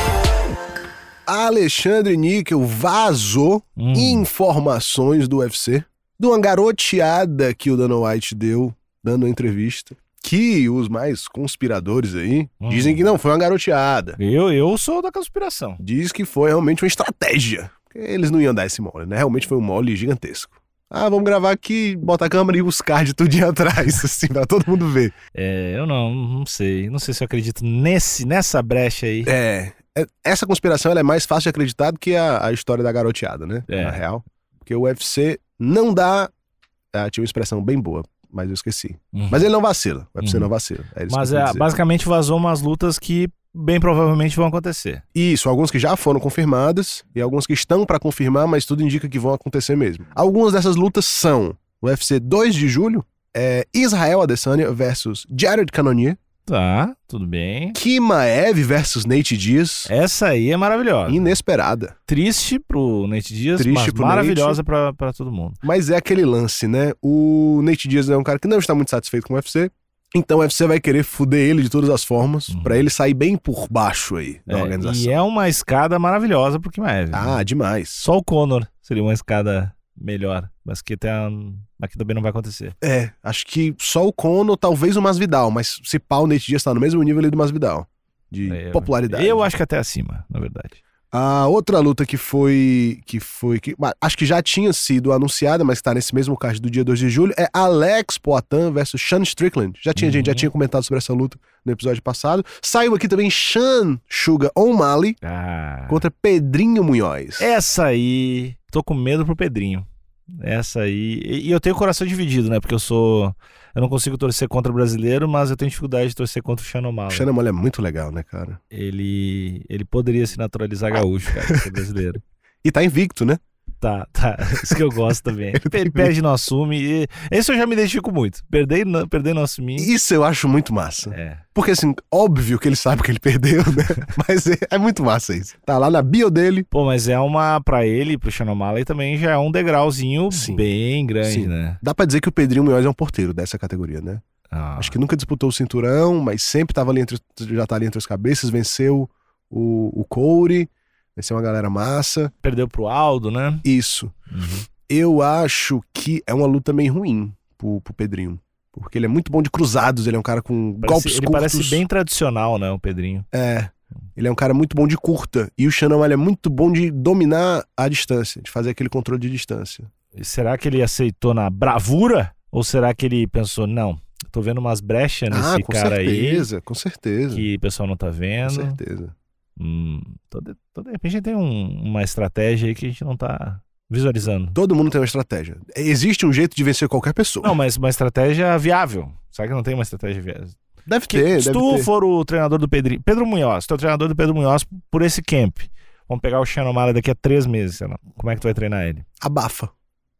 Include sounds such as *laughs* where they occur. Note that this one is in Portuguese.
Alexandre Níquel vazou Hum. informações do UFC de uma garoteada que o Dana White deu dando uma entrevista. Que os mais conspiradores aí Hum. dizem que não foi uma garoteada. Eu, eu sou da conspiração. Diz que foi realmente uma estratégia. Porque Eles não iam dar esse mole, né? Realmente foi um mole gigantesco. Ah, vamos gravar aqui, bota a câmera e os cards tudinho *laughs* atrás, assim, pra todo mundo ver. É, eu não, não sei. Não sei se eu acredito nesse, nessa brecha aí. É. é- Essa conspiração ela é mais fácil de acreditar do que a, a história da garoteada, né? É. Na real. Porque o UFC não dá. Ah, tinha uma expressão bem boa, mas eu esqueci. Uhum. Mas ele não vacila. O UFC Uhum. não vacila. É isso Mas que eu é, quis dizer. basicamente vazou umas lutas que bem provavelmente vão acontecer. Isso, alguns que já foram confirmadas e alguns que estão pra confirmar, mas tudo indica que vão acontecer mesmo. Algumas dessas lutas são o UFC 2 de julho, é Israel Adesanya versus Jared Cannonier. Tá, tudo bem. Kimaev versus Nate Diaz. Essa aí é maravilhosa. Inesperada. Triste pro Nate Dias, Triste mas pro maravilhosa pra, pra todo mundo. Mas é aquele lance, né? O Nate Diaz é um cara que não está muito satisfeito com o UFC. Então o UFC vai querer fuder ele de todas as formas pra ele sair bem por baixo aí da Uhum. É, organização. e é uma escada maravilhosa pro Kimaev. Ah, demais. Só o Conor seria uma escada melhor, mas que, até, a- mas que também não vai acontecer. É, acho que só o Conor, talvez o Masvidal, mas se pau o Nate Diaz tá no mesmo nível ali do Masvidal. De É, popularidade. Eu acho que até acima, na verdade. A outra luta que foi. que foi. Que, ma- acho que já tinha sido anunciada, mas tá nesse mesmo card do dia 2 de julho, é Alex Poitin versus Sean Strickland. Já tinha, Uhum. gente, já tinha comentado sobre essa luta no episódio passado. Saiu aqui também Sean Sugar O'Malley Ah. contra Pedrinho Munhoz. Essa aí, tô com medo pro Pedrinho. Essa aí. E e eu tenho o coração dividido, né? Porque eu sou. Eu não consigo torcer contra o brasileiro, mas eu tenho dificuldade de torcer contra o Xanomalo. O Sean O'Malley é muito legal, né, cara? Ele. Ele poderia se naturalizar gaúcho, cara, ser *laughs* brasileiro. E tá invicto, né? Tá, tá. Isso que eu gosto *laughs* também. Ele perde e não assume. E... Esse eu já me identifico muito. Perder, e não- perder e não assumir. Isso eu acho muito massa. É. Porque, assim, óbvio que ele sabe que ele *laughs* perdeu, né? Mas é, é muito massa isso. Tá lá na bio dele. Pô, mas é uma. Pra ele, pro Xanomalo, também já é um degrauzinho Sim. bem grande, Sim. né? Dá pra dizer que o Pedrinho Munhoz é um porteiro dessa categoria, né? Ah. Acho que nunca disputou o cinturão, mas sempre tava ali entre, já tá ali entre as cabeças, venceu o, o Coure, venceu uma galera massa. Perdeu pro Aldo, né? Isso. Uhum. Eu acho que é uma luta meio ruim pro, pro Pedrinho. Porque ele é muito bom de cruzados, ele é um cara com Parece- golpes ele curtos. parece bem tradicional, né, o Pedrinho? É. Ele é um cara muito bom de curta. E o Shannon ele é muito bom de dominar a distância, de fazer aquele controle de distância. E Será que ele aceitou na bravura? Ou será que ele pensou, não, tô vendo umas brechas É nesse ah, com cara certeza, com aí certeza. que o pessoal não tá Com vendo? certeza. Hum, tô de, tô de repente tem um- uma estratégia aí que a gente não tá visualizando. Todo mundo tem uma estratégia. Existe um jeito de vencer qualquer pessoa. Não, mas uma estratégia viável. Será que não tem uma estratégia viável? deve Que- ter, se deve tu ter. for o treinador do Pedrinho, Pedro Munhoz, tu é o treinador do Pedro Munhoz por esse camp. Vamos pegar o Shannon Mala daqui a três meses, sei lá. Como é que tu vai treinar ele? abafa.